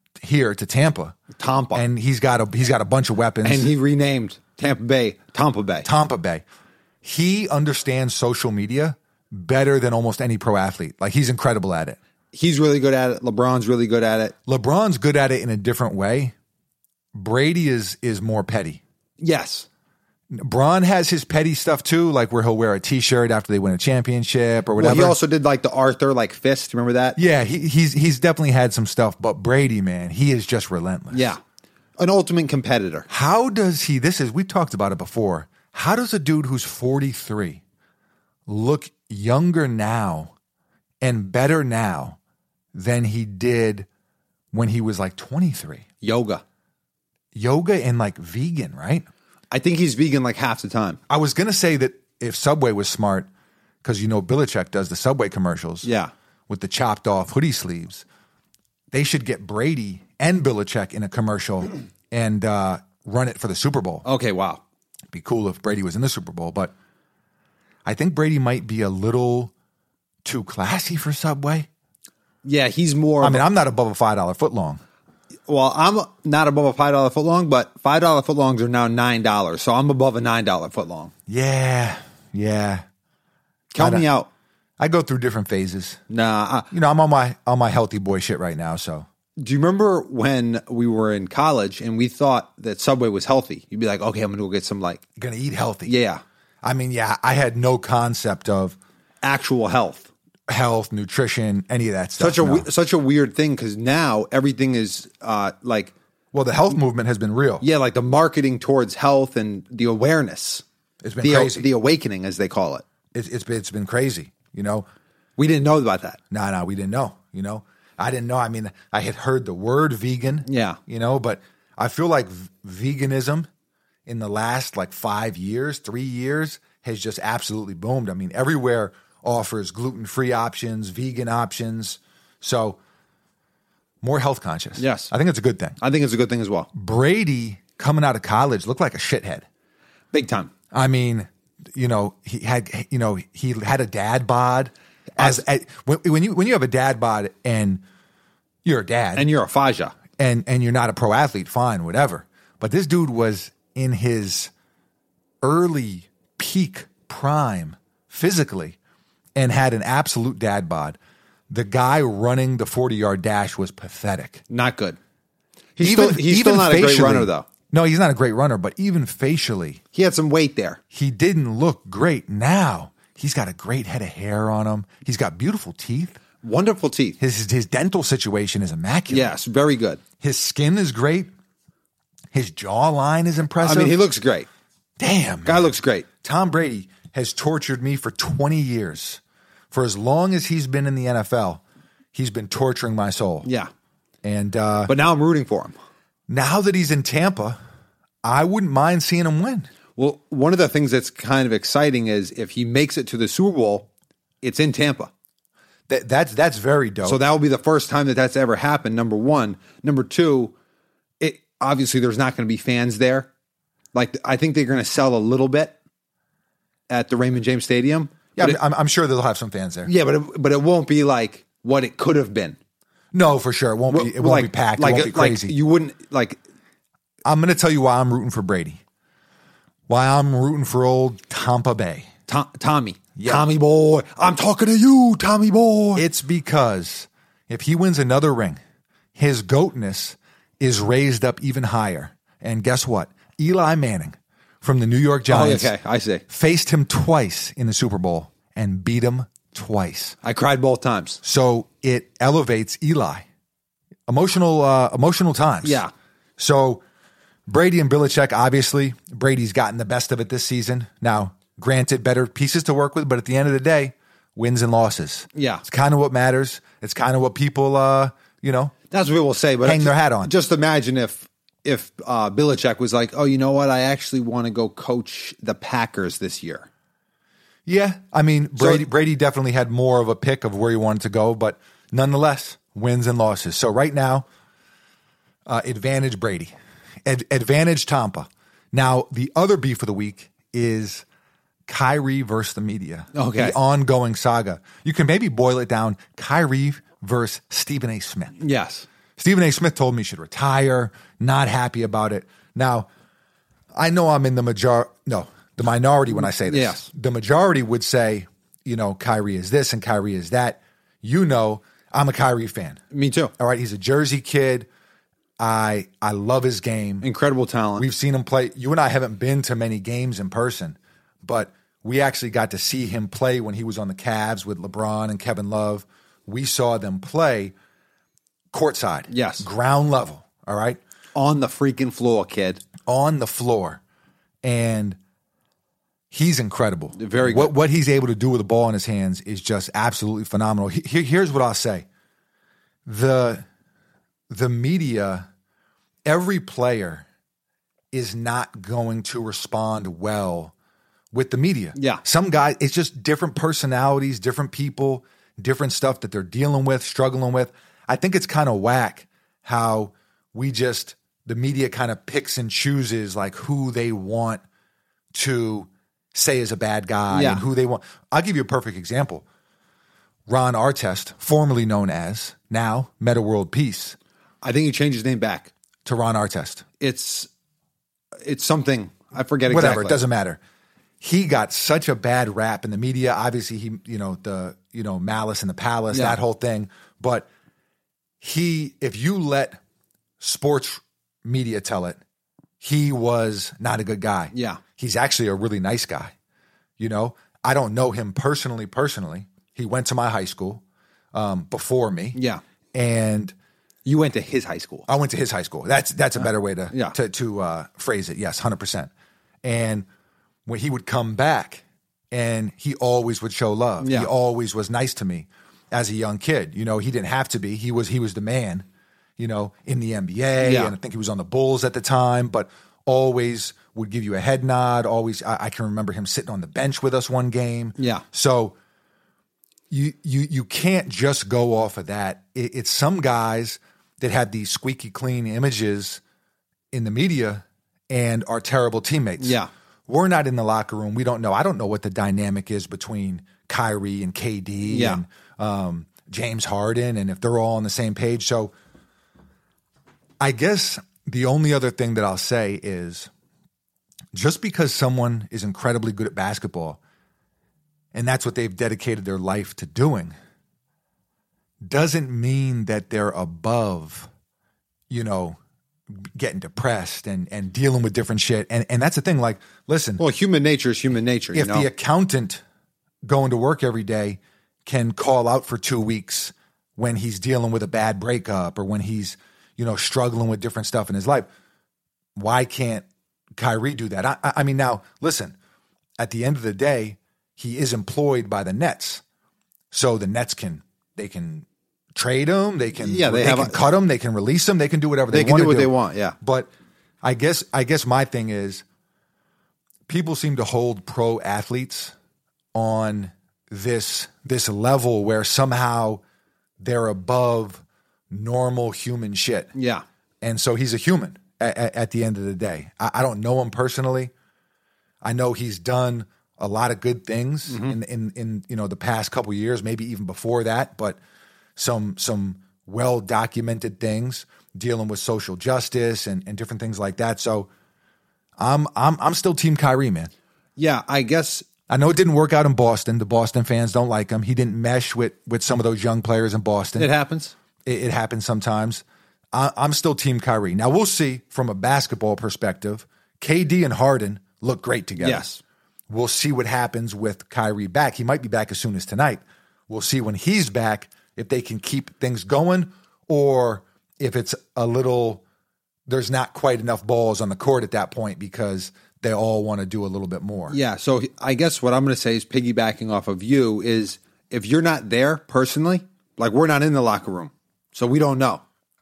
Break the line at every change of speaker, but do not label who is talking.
here to Tampa.
Tampa.
And he's got a he's got a bunch of weapons.
And he renamed Tampa Bay Tampa Bay.
Tampa Bay. He understands social media better than almost any pro athlete. Like he's incredible at it.
He's really good at it. LeBron's really good at it.
LeBron's good at it in a different way. Brady is is more petty.
Yes,
Braun has his petty stuff too, like where he'll wear a T-shirt after they win a championship or
Well,
whatever.
he also did like the Arthur like fist. Remember that?
yeah, he, he's he's definitely had some stuff, but Brady, man, he is just relentless.
Yeah. An ultimate competitor.
How does he? This is we've talked about it before. How does a dude who's forty three look younger now and better now than he did when he was like twenty three?
Yoga.
Yoga and like vegan, right?
I think he's vegan like half the time.
I was gonna say that if Subway was smart, because you know Billichek does the Subway commercials,
Yeah.
with the chopped off hoodie sleeves, they should get Brady and Billichek in a commercial and uh, run it for the Super Bowl.
Okay, wow.
be cool if Brady was in the Super Bowl, but I think Brady might be a little too classy for Subway.
Yeah, he's more.
I mean, I'm not above a five dollar foot long.
well, I'm not above a five dollar foot long, but five dollar foot longs are now nine dollars, so I'm above a nine dollar foot long.
Yeah, yeah.
Count
I
me out.
I go through different phases.
Nah. I-
You know, I'm on my on my healthy boy shit right now. So
do you remember when we were in college and we thought that Subway was healthy? You'd be like, okay, I'm gonna go get some like,
gonna eat healthy.
yeah,
I mean, yeah. I had no concept of
actual health.
health, nutrition, any of that stuff.
Such a
no.
we- such a weird thing because now everything is uh like
well, the health movement has been real.
yeah, like the marketing towards health and the awareness,
it's been
the
crazy.
the awakening as they call it.
it's, it's been it's been crazy. You know,
We didn't know about that.
no, no, we didn't know. You know, I didn't know. I mean, I had heard the word vegan.
Yeah.
You know, but I feel like v- veganism in the last like five years, three years has just absolutely boomed. I mean, everywhere offers gluten free options, vegan options. So more health conscious.
Yes.
I think it's a good thing.
I think it's a good thing as well,
Brady coming out of college looked like a shithead.
big time.
I mean, you know, he had, you know, he had a dad bod. As, as when, when you when you have a dad bod and you're a dad
And you're a Faja.
and and you're not a pro athlete, fine, whatever. But this dude was in his early peak prime physically and had an absolute dad bod. The guy running the 40 yard dash was pathetic.
Not good. He's still, he's still not a great
facially-
runner though.
No, he's not a great runner, but even facially,
He had some weight there.
he didn't look great. Now he's got a great head of hair on him. He's got beautiful teeth.
Wonderful teeth.
His his dental situation is immaculate.
Yes, very good.
His skin is great. His jawline is impressive.
I mean, he looks great.
damn.
Guy
man.
looks great.
Tom Brady has tortured me for 20 years. For as long as he's been in the NFL, he's been torturing my soul.
Yeah.
And uh,
But now I'm rooting for him.
now that he's in Tampa, I wouldn't mind seeing him win.
Well, one of the things that's kind of exciting is if he makes it to the Super Bowl, it's in Tampa.
That, that's that's very dope.
So that will be the first time that that's ever happened. Number one. Number two, it obviously there's not going to be fans there. Like I think they're going to sell a little bit at the Raymond James Stadium.
yeah, I'm,
but it,
I'm, I'm sure they'll have some fans there.
yeah, but it, but it won't be like what it could have been.
No, for sure. It won't be. It won't
like,
be packed.
Like
it won't be
like
crazy.
you wouldn't like
I'm going to tell you why I'm rooting for Brady. Why I'm rooting for old Tampa Bay.
Tom, Tommy.
Yeah.
Tommy boy, I'm talking to you, Tommy boy.
It's because if he wins another ring, his goatness is raised up even higher. And guess what? Eli Manning from the New York
oh,
Giants
okay, I see.
faced him twice in the Super Bowl and beat him twice.
I cried both times.
So it elevates Eli. Emotional, uh, emotional times.
Yeah.
So Brady and Billichek, obviously, Brady's gotten the best of it this season. Now, granted, better pieces to work with, but at the end of the day, wins and losses.
Yeah.
It's kind of what matters. It's kind of what people, uh, you know,
That's what we will say. But
Hang their hat on.
Just imagine if if uh, Billichek was like, oh, you know what? I actually want to go coach the Packers this year.
yeah. I mean,
So-
Brady, Brady definitely had more of a pick of where he wanted to go, but nonetheless, wins and losses. So right now, uh, advantage Brady, Ad- advantage Tampa. Now, the other beef of the week is Kyrie versus the media.
Okay.
The ongoing saga. You can maybe boil it down Kyrie versus Stephen A. Smith.
Yes.
Stephen A. Smith told me he should retire, not happy about it. Now, I know I'm in the major no, the minority when I say this.
Yes.
The majority would say, you know, Kyrie is this and Kyrie is that. You know, I'm a Kyrie fan.
Me too.
All right, he's a Jersey kid. I I love his game.
Incredible talent.
We've seen him play. You and I haven't been to many games in person, but we actually got to see him play when he was on the Cavs with LeBron and Kevin Love. We saw them play courtside.
Yes.
Ground level. All right.
on the freaking floor, kid.
On the floor. And he's incredible.
Very good.
What, what he's able to do with the ball in his hands is just absolutely phenomenal. He- he- here's what I'll say the the media, every player is not going to respond well with the media.
Yeah.
Some guys, it's just different personalities, different people, different stuff that they're dealing with, struggling with. I think it's kind of whack how we just, the media kind of picks and chooses like who they want to say is a bad guy
Yeah.
and who they want. I'll give you a perfect example. Ron Artest, formerly known as now Meta World Peace,
I think he changed his name back.
to Ron Artest.
It's it's something I forget exactly.
Whatever, it doesn't matter. He got such a bad rap in the media. Obviously, he you know the you know Malice in the Palace,
Yeah.
that whole thing. But he, if you let sports media tell it, he was not a good guy.
Yeah.
he's actually a really nice guy. You know, I don't know him personally. Personally, he went to my high school um, before me.
Yeah,
and
you went to his high school.
I went to his high school. That's that's a better way to
Yeah.
to, to uh, phrase it. Yes, hundred percent. And when he would come back, and he always would show love.
Yeah.
He always was nice to me as a young kid. You know, he didn't have to be. He was he was the man. You know, in the NBA,
Yeah.
and I think he was on the Bulls at the time, but always would give you a head nod. Always, I, I can remember him sitting on the bench with us one game.
Yeah.
So you you you can't just go off of that. It, it's some guys that have these squeaky clean images in the media and are terrible teammates.
Yeah.
We're not in the locker room. We don't know. I don't know what the dynamic is between Kyrie and KD
Yeah.
and um, James Harden and if they're all on the same page. So I guess the only other thing that I'll say is just because someone is incredibly good at basketball and that's what they've dedicated their life to doing doesn't mean that they're above you know getting depressed and and dealing with different shit and and that's the thing like listen
Well, human nature is human nature. You
if
know,
the accountant going to work every day can call out for two weeks when he's dealing with a bad breakup or when he's you know struggling with different stuff in his life why can't Kyrie do that I, I I mean now listen at the end of the day he is employed by the Nets so the Nets can they can trade him they can
Yeah, they have
can
a-
cut him they can release him they can do whatever they,
they can
want
do
to
what they want. Yeah,
but I guess I guess my thing is people seem to hold pro athletes on this this level where somehow they're above normal human shit.
yeah.
And so he's a human at, at the end of the day. I, I don't know him personally. I know he's done a lot of good things in, in in you know the past couple years, maybe even before that, but some some well documented things dealing with social justice and, and different things like that. So I'm I'm I'm still team Kyrie, man.
Yeah, I guess
I know it didn't work out in Boston. The Boston fans don't like him. He didn't mesh with with some of those young players in Boston
it happens.
it, it happens sometimes. I, I'm still Team Kyrie. Now we'll see from a basketball perspective. KD and Harden look great together.
Yes.
We'll see what happens with Kyrie back. He might be back as soon as tonight. We'll see when he's back if they can keep things going or if it's a little there's not quite enough balls on the court at that point because they all want to do a little bit more.
Yeah. So I guess what I'm going to say is piggybacking off of you is if you're not there personally, like we're not in the locker room, so we don't know.